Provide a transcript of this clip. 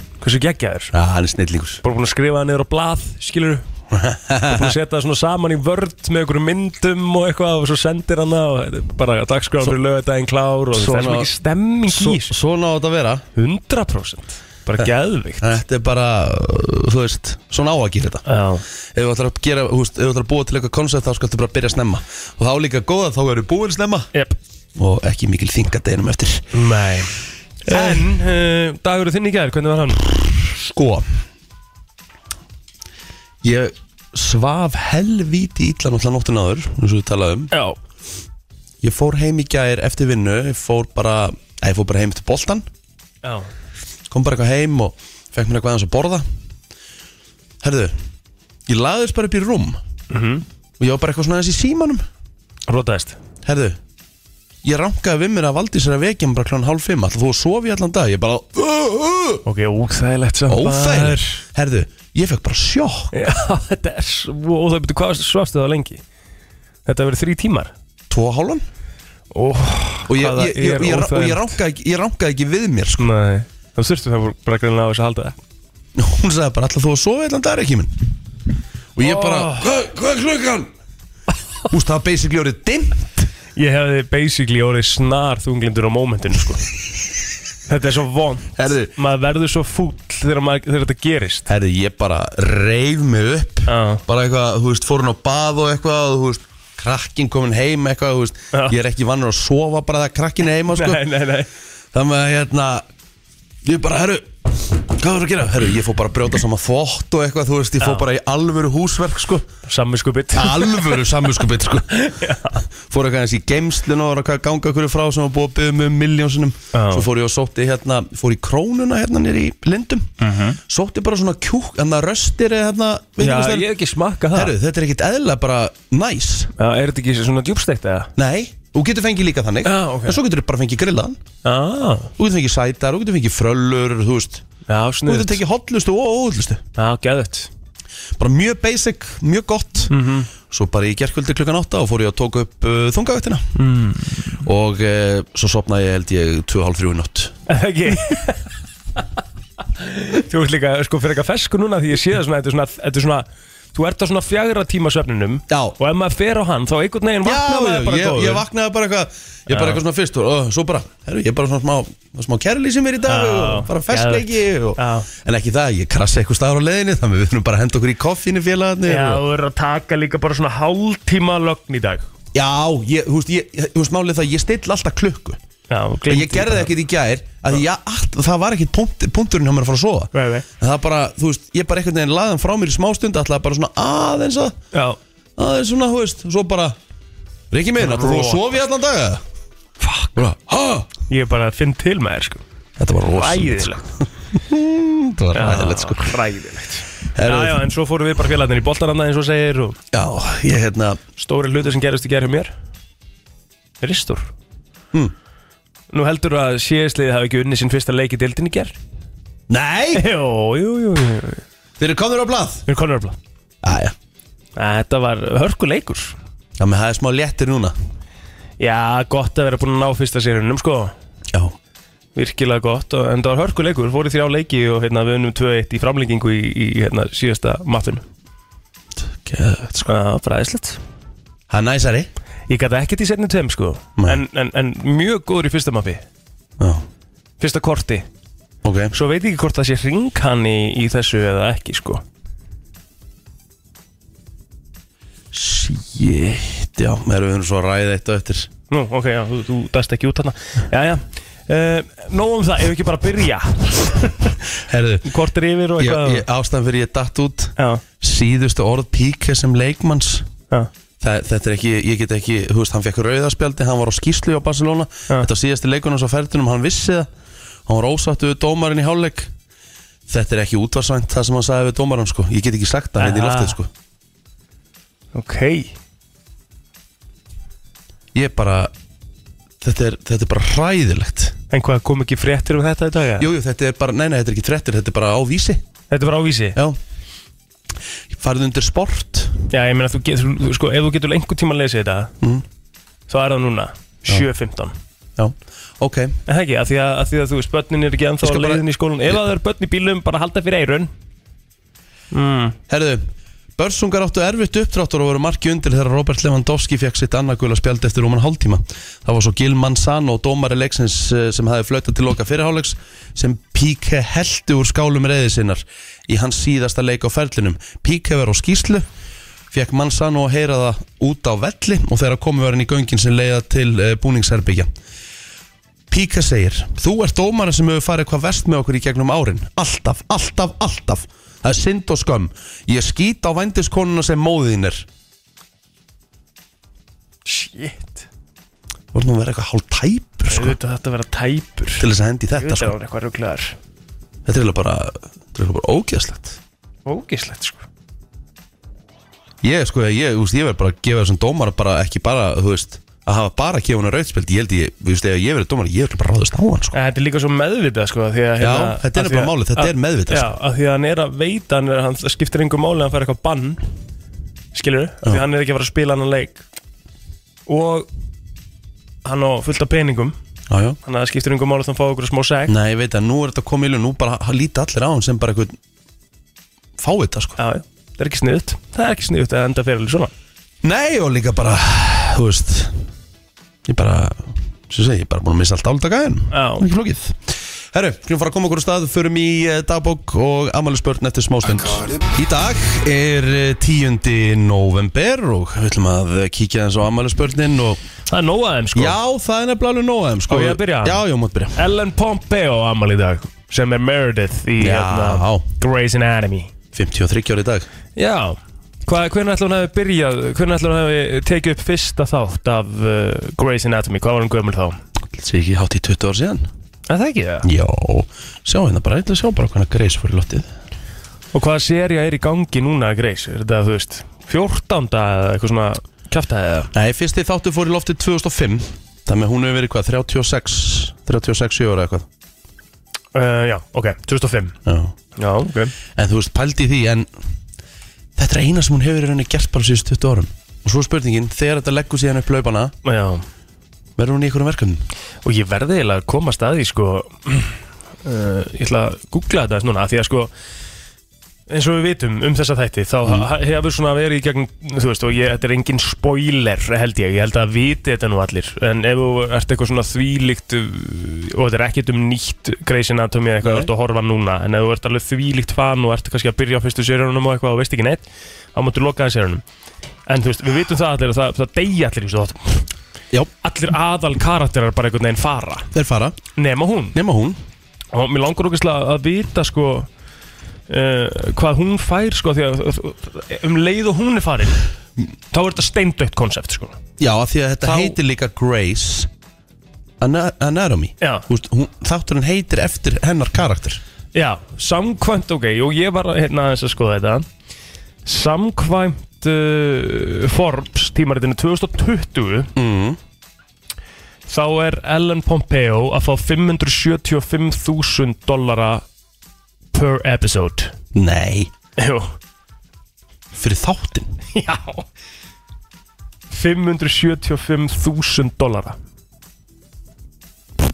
Hversu geggjaður Já, hann er snillingur. bara búin að skrifa það niður á blað, skilur bara búin að setja það svona saman í vörd með einhverjum myndum og eitthvað og svo sendir hann það og þetta er bara dagskráðan fyrir lögadaginn klár og það Svona- er svona ekki stemming Svo, í þessu svona á þetta að vera. 100% bara geðvikt Þetta er bara, uh, þú veist, svona á að gera þetta. já, Ef þú ætlar að gera, þú veist, ef þú ætlar að búa til eitthvað koncept, þá skaltu bara byrja snemma. Og þá líka góða, þá eru búin snemma. yep. Og ekki mikil þinga deginum eftir. nei en uh, dagur þinn í gær, hvernig var hann? Sko, ég svaf helvíti illa náttúrulega nóttin áður, eins og við talaðum. já, Ég fór heim í gær eftir vinnu Ég fór bara, eða ég fór bara heim til boltan já, Kom bara eitthvað heim og fekk mér eitthvað aðeins að borða Herðu Ég lagðist bara upp í rúm Mhm. Og ég var bara eitthvað svona aðeins í símanum rótaðist Herðu Ég rankaði við mér að valdi sér að vekja mig bara klán hálf fimm Alltaf þú að sofi allan dag Ég bara uh, uh, ok, óþægilegt samt Óþægir maður. Herðu, ég fekk bara sjokk já, þetta er svo óþægilegt hvað svafstu það lengi? þetta verið þrý tímar Tvo og hálfan oh, Og ég, ég, ég, ég, ég, og ég, rankaði, ekki- ég rankaði ekki við mér sko. Nei, þá þurftu það bara greinlega á þessu að halda það Hún sagði bara alltaf þú að sofi allan dag ekki minn Og ég bara Hvað hvað er klukkan? Þú veist það var basically orðið dimmt Ég hefði basically orðið snar þunglindur á mómentinu sko Þetta er svo vond Herðu. Maður verður svo fúll þegar, maður, þegar þetta gerist Herði ég bara reyf mig upp Já. Bara eitthvað, þú veist, fór hún á bað og eitthvað og, Þú veist, krakkin komin heim eitthvað Þú veist, Já. ég er ekki vannur að sofa bara það krakkin er heima sko. Nei, nei, nei Þannig að hérna Ég bara, herru, hvað er að gera? Herru, ég fór bara að brjóta saman þvott og eitthvað Þú veist, ég Já. fór bara í alvöru húsverk sko. Sammiskupið Alvöru samvinskupið sko. Fór eitthvað eins í geimslun og var að ganga okkur frá sem var búið að byggja mig um miljónsinnum Já. Svo fór ég og sótti hérna Fór í krónuna hérna nýri í lindum Sótti bara svona kjúk, hérna röstir eða hérna, Mhm. Já, veitingastaðar. ég hef ekki smakka það Herru, þetta er ekkit eðla bara næs Já, er þetta ekki svona djúbsteikt eða? Nei, þú getur fengið líka þannig Já, ok. En svo getur þú bara fengið grillaðan Já, Þú getur fengið sætar, þú getur fengið fröllur, þú veist já, Þú getur snuðt tekið hotlustu og óhullustu Já, geðut bara mjög basic, mjög gott Mhm. svo bara í gerkvöldi klukkan 8 og fór ég að tóka upp uh, þungavöktina Mm. og uh, svo sopnaði ég held ég 2.30 nátt ekki Þú ert líka sko fyrir eitthvað fesku núna því ég sé það svona, þetta er svona, þetta er svona þú ert á svona fjagra tíma svefninum Já. og ef maður fer á hann þá einhvern veginn vaknar maður bara ég, góður ég vaknaði bara eitthvað ég bara Já. eitthvað svona fyrst og, og svo bara, herru, ég er bara svona smá, smá kærli sem er í dag Já, og bara festleiki og, Já. en ekki það, ég krassi eitthvað staðar á leiðinni þannig við finnum bara að henda okkur í koffinu félagarnir Já, og, þú er að taka líka bara svona hálftíma lögn í dag já ég, þú veist, ég, þú veist málið það, ég still alltaf klukku Já, en ég gerði það ekkert í gær að því ég, all, það var ekkert punkt, punkturinn hjá mér að fara að sofa Nei, nei. en það bara, þú veist, ég bara einhvern veginn laðan frá mér í smástund, alltaf bara svona aðeins að Já, aðeins svona, þú veist, og svo bara Rikki minn, ætlar þú að Rot. sofa í allan dag eða? Fuck, bara, ha? ég bara finn til með þér sko Þetta var rosalegt sko. Æðilegt Þetta var ræðilegt sko Ræðilegt Já, Herðu- já, en svo fórum við bara félagarnir í boltaranna eins og segir og Já, ég hérna stóri hluti sem gerist í gerð hjá mér Ristur Hmm. Nú heldur að síðastliðið hafi ekki unnið sinn fyrsta leik í deildin í gerð Nei, Jú, jú, jú, jú þeir eru komnir á blað Við erum konur öfla Æja, Þetta var hörkuleikur já, menn það er smá léttir núna Já, gott að vera búin að ná fyrsta sérunum sko Já, Virkilega gott, og, en það var hörkuleikur Fóru þrjá leiki og hérna, við unnum 2-1 í framlengingu í, í hérna, síðasta mappinu geðvægt sko Það var fræðislegt Það er næsari Ég gæti ekkert í setni tveim sko Nei. en, en, en mjög góður í fyrsta mappi Já, Fyrsta korti ok Svo veit ég ekki hvort það sé ring hann í, í þessu eða ekki sko Shit, já, við erum svo að ræða eitt og eftir Nú, ok, já, þú, þú dast ekki út þarna Jæja, uh, nóg um það, ef við ekki bara byrja Herðu, Hvort er yfir og ég, eitthvað ég, ástæðan fyrir ég datt út Já, Síðustu orð píka sem leikmanns já, Þa, þetta er ekki, ég get ekki, þú veist, hann fekk rauðaspjaldi, hann var á skýslu á Barcelona Já. Þetta var síðasti leikunum svo ferðinum, hann vissi það Hann var ósattu við dómarinn í hálfleik Þetta er ekki útvarsvænt það sem hann sagði við dómarinn, sko Ég get ekki sagt það, hérna í Aha. loftið, sko ok Ég bara, þetta er, þetta er bara hræðilegt En hvað, kom ekki fréttir um þetta í dag? eða? Jújú, jú, þetta er bara, nei, nei, þetta er ekki trettir, þetta er bara á vísi Þetta var ávísi Já Farðu undir sport Já, ég meina, þú getur, þú- sko, ef þú getur einhver tíma að lesa þetta Mm. Þá er það núna, 7.15 Já, ok, En það ekki, af því að, að, því að þú veist, börnin er ekki ennþá á Ég skal bara- leiðin í skólan Ef það eru börn í bílum, bara halda fyrir eirun mm. Herðu, börsungar áttu erfitt uppdráttur og voru marki undir þegar Robert Lewandowski fekk sitt annarkvöla spjald eftir rúman hálftíma. Það var svo Gil Manzano, dómari leiksins eh, sem hafði flautað til loka fyrirháleiks sem Píke heldi úr skálum reyði sinnar í hans síðasta leik á ferlinum. Píke var á skýslu, fekk Manzano að heyra það út á velli og þegar komið var hann í göngin sem leiða til eh, búningsherbyggja. Píka segir, þú ert dómara sem hefur farið hvað vest með okkur í gegnum árin Alltaf, alltaf, alltaf Það er synd og skömm Ég skýt á vændiskonuna sem móðin er Shit Þú ert nú að vera eitthvað hálf tæpur sko, Auðvitað þetta vera tæpur Til þess að hendi í þetta Auðvitað sko. var eitthvað rugglegar Þetta er eiginlega bara, þetta er eiginlega bara ógeðslegt Ógislegt sko Ég sko, ég, ég, úst, ég verð bara að gefa þessum dómara bara ekki bara, þú veist að hafa bara að gefa hana rautspild Ég held ég, þú veist, ef ég verið dómara, ég verð bara að ráðast á hann sko. En þetta er líka svo meðvitað sko því að, Já, hérna, þetta er af því að- nefnilega málið, þetta að- er meðvitað, sko. Já, af því að hann er að veita, hann, er, hann það skiptir yngur máli að hann fær eitthvað bann Skilur við? Því að hann er ekki að fara að spila hann leik Og hann á fullt af peningum Já, já Þannig að það skiptir yngur máli að hann fá okkur smá seg Nei, ég veit að nú er þetta komið í ljón, nú bara ha- líta allir á hann sem bara eitthvað fáið þetta sko Já, já, það er ekki sniðut Það er ekki sniðut að enda fyrir alveg svona Nei og líka bara Þú veist Ég bara Svo segi ég bara búin að missa allt áldaga en Já. Ekki flókið Herru, skulum fara að koma okkur á stað Förum í eh, dagbók og amalisbörn eftir smástund Í dag er eh, 10. november Og við ætlum að eh, kíkja aðeins á amalisbörnin og Það er nóg aðeim sko Já, það er nefnilega alveg nóg aðeim Á sko ég að byrja? Já, já, mátt byrja Ellen Pompeo á amal í dag sem er Meredith í Já. hérna, Grey's Anatomy 53 ári í dag Já Hvað, hvernig ætlum hann hafi byrjað, hvernig ætlum hann hafi tekið upp fyrsta þátt af uh, Grey's Anatomy, hvað var hann gömul þá? Sér ekki hátt í 20 ár síðan Er það ekki það? Já, sjá hérna bara Þetta sjá bara hvernig greis fyrir lottið Og hvaða seria er í gangi núna Grey's? Er þetta, þú veist, 14. eða eitthvað svona kjaftaði eða? Nei, fyrsti þáttu fór í loftið 2005 Þannig að hún hefur verið hvað, 36 36 sjöra eitthvað Uh, já, ok, 2005 Já. Já, ok En þú veist, pældi því en þetta er eina sem hún hefur í rauninni gert bara síðust 20 árum og svo er spurningin, þegar þetta leggur síðan upp laupana Já, verður hún í einhverjum verkefnum og ég verði eiginlega að komast að því sko uh, ég ætla að googla þetta aðeins núna af því að sko eins og við vitum um þessa þætti þá mm. hefur svona verið í gegn þú veist og ég, þetta er engin spoiler held ég, ég held að viti þetta nú allir en ef þú ert eitthvað svona þvílíkt uh, og þetta er ekkert um nýtt Grey's Anatomy eða eitthvað Nei. þú ert að horfa núna en ef þú ert alveg þvílíkt fan og ert kannski að byrja á fyrstu sérjónum og eitthvað og veist ekki neitt þá máttu loka það sérjónum en þú veist, við vitum það allir að það, það deyja allir í þessu þáttum já, allir aðal karakterar bara einhvern veginn fara þeir fara, nema hún nema hún og mér langar ógeðslega að vita sko uh, hvað hún fær sko því að um leið og hún er farin þá er þetta steindögt konsept sko já, af því að þetta Þá- heitir líka Grace Ana Anatomy Já. Þú veist, hún, þátturinn heitir eftir hennar karakter já, samkvæmt, ok, og ég var að- hérna aðeins að skoða þetta samkvæmt uh, Forbes tímaritinu 2020 mm. þá er Ellen Pompeo að fá 575.000 dollara per episode nei, jú fyrir þáttin Já 575.000 dollara